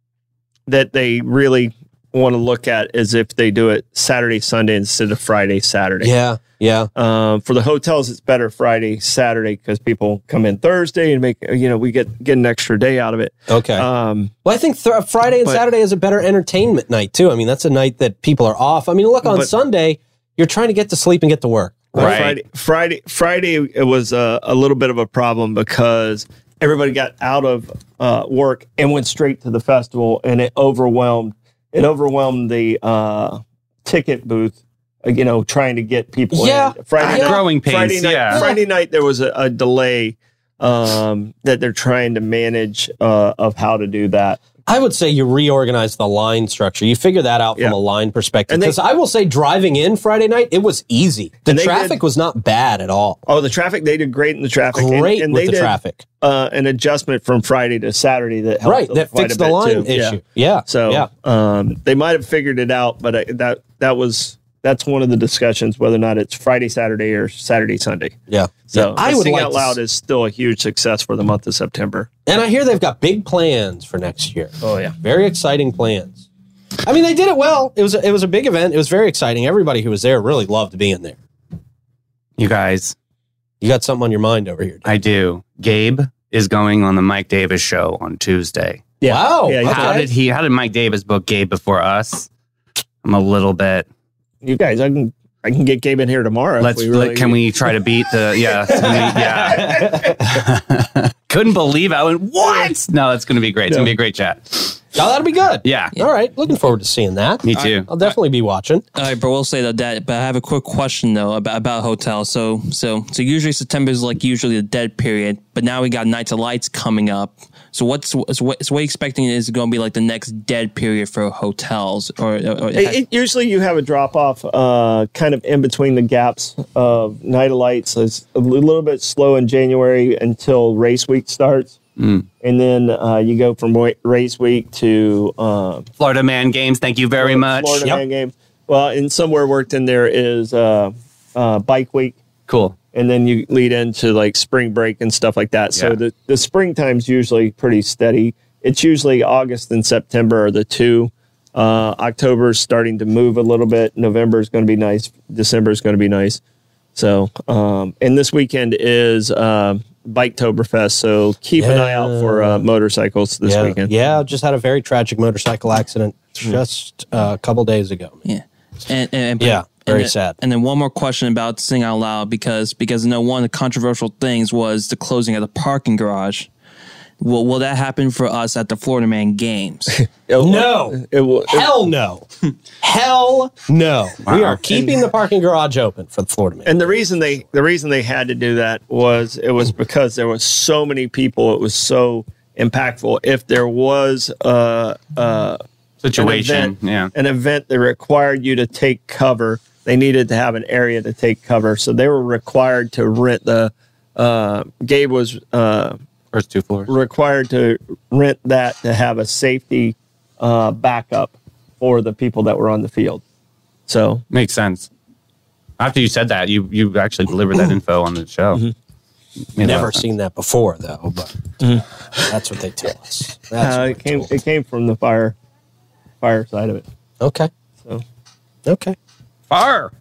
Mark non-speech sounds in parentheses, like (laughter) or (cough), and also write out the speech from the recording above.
that they really want to look at is if they do it Saturday, Sunday instead of Friday, Saturday. Yeah. Yeah. Um, for the hotels, it's better Friday, Saturday because people come in Thursday and make you know we get get an extra day out of it. Okay. Uh, Um, Well, I think th- Friday and But- Saturday is a better entertainment night too. I mean, that's a night that people are off. I mean, look on But- Sunday, you're trying to get to sleep and get to work. But Right. Friday, Friday, Friday, it was a, a little bit of a problem because everybody got out of uh, work and went straight to the festival, and it overwhelmed it overwhelmed the uh, ticket booth. uh, You know, trying to get people. Yeah. in. Friday Yeah. night, Growing pains. Friday night, yeah. Friday night there was a, a delay um, that they're trying to manage uh, of how to do that I would say you reorganize the line structure. You figure that out Yeah. from a line perspective. And they- Because I will say, driving in Friday night, it was easy. The And they traffic did- was not bad at all. Oh, the traffic they did great in the traffic. and- Great and, with they the did, traffic, Uh, an adjustment from Friday to Saturday that helped right? That quite fixed a the bit, line too. Yeah. issue. Yeah. So yeah, um, they might have figured it out, but I, that that was that's one of the discussions whether or not it's Friday, Saturday, or Saturday, Sunday. yeah. So I the would Sing like out to loud s- is still a huge success for the month of September. And I hear they've got big plans for next year. Oh yeah, Very exciting plans. I mean, they did it well. It was a, it was a big event. It was very exciting. Everybody who was there really loved being there. You guys, You got something on your mind over here? Dave. I do. Gabe is going on the Mike Davis show on Tuesday. Yeah. Wow. Yeah, you How okay. did he? How did Mike Davis book Gabe before us? I'm a little bit. you guys, I can I can get Gabe in here tomorrow. if Let's. we really let- can we try to beat the? (laughs) Yeah. can we- yeah. Couldn't believe I went. What? No, it's going to be great. It's going to be a great chat. Oh, that'll be good. Yeah. All right. Looking forward to seeing that. Me too. I'll definitely be watching. All right, but we'll say that, that. But I have a quick question though about, about hotels. So, so, so usually September is like usually the dead period, but now we got Nights of Lights coming up. So what's so what, so what you expecting is going to be like the next dead period for hotels or, or It, it, usually you have a drop off uh, kind of in between the gaps of night of lights. It's a li- little bit slow in January until race week starts. Mm. And then uh, you go from wa- race week to uh, Florida Man Games. Thank you very much. Florida Yep. man games. Well, and somewhere worked in there is uh, uh, bike week. Cool. And then you lead into like spring break and stuff like that. So Yeah. the, the springtime's usually pretty steady. It's usually August and September are the two. Uh, October's starting to move a little bit. November's going to be nice. December's going to be nice. So, um, and this weekend is uh, Biketoberfest. So keep an eye out for uh, motorcycles this yeah. weekend. Hmm. Yeah. Just had a very tragic motorcycle accident just uh, a couple days ago. Yeah, and, and, and Yeah, very and then- sad. And then one more question about Sing Out Loud because because you know one of the controversial things was the closing of the parking garage. Will will that happen for us at the Florida (laughs) Man Games? No. It will, it- Hell (laughs) no. Hell no. We are keeping the parking garage open for the Florida man. and the reason they the reason they had to do that was it was because there was so many people it was so impactful if there was uh, uh, an Situation. event, Yeah. an event that required you to take cover they needed to have an area to take cover so they were required to rent the uh, gabe was uh, First two floors. required to rent that to have a safety uh, backup for the people that were on the field so Makes sense. After you said that, you you actually delivered that info on the show. Mm-hmm. Made a lot Never of sense. seen that before, though, but that's what they tell us. That's Hmm. uh, what it we're came told. it came from the fire fire side of it Okay. So- Okay. Far.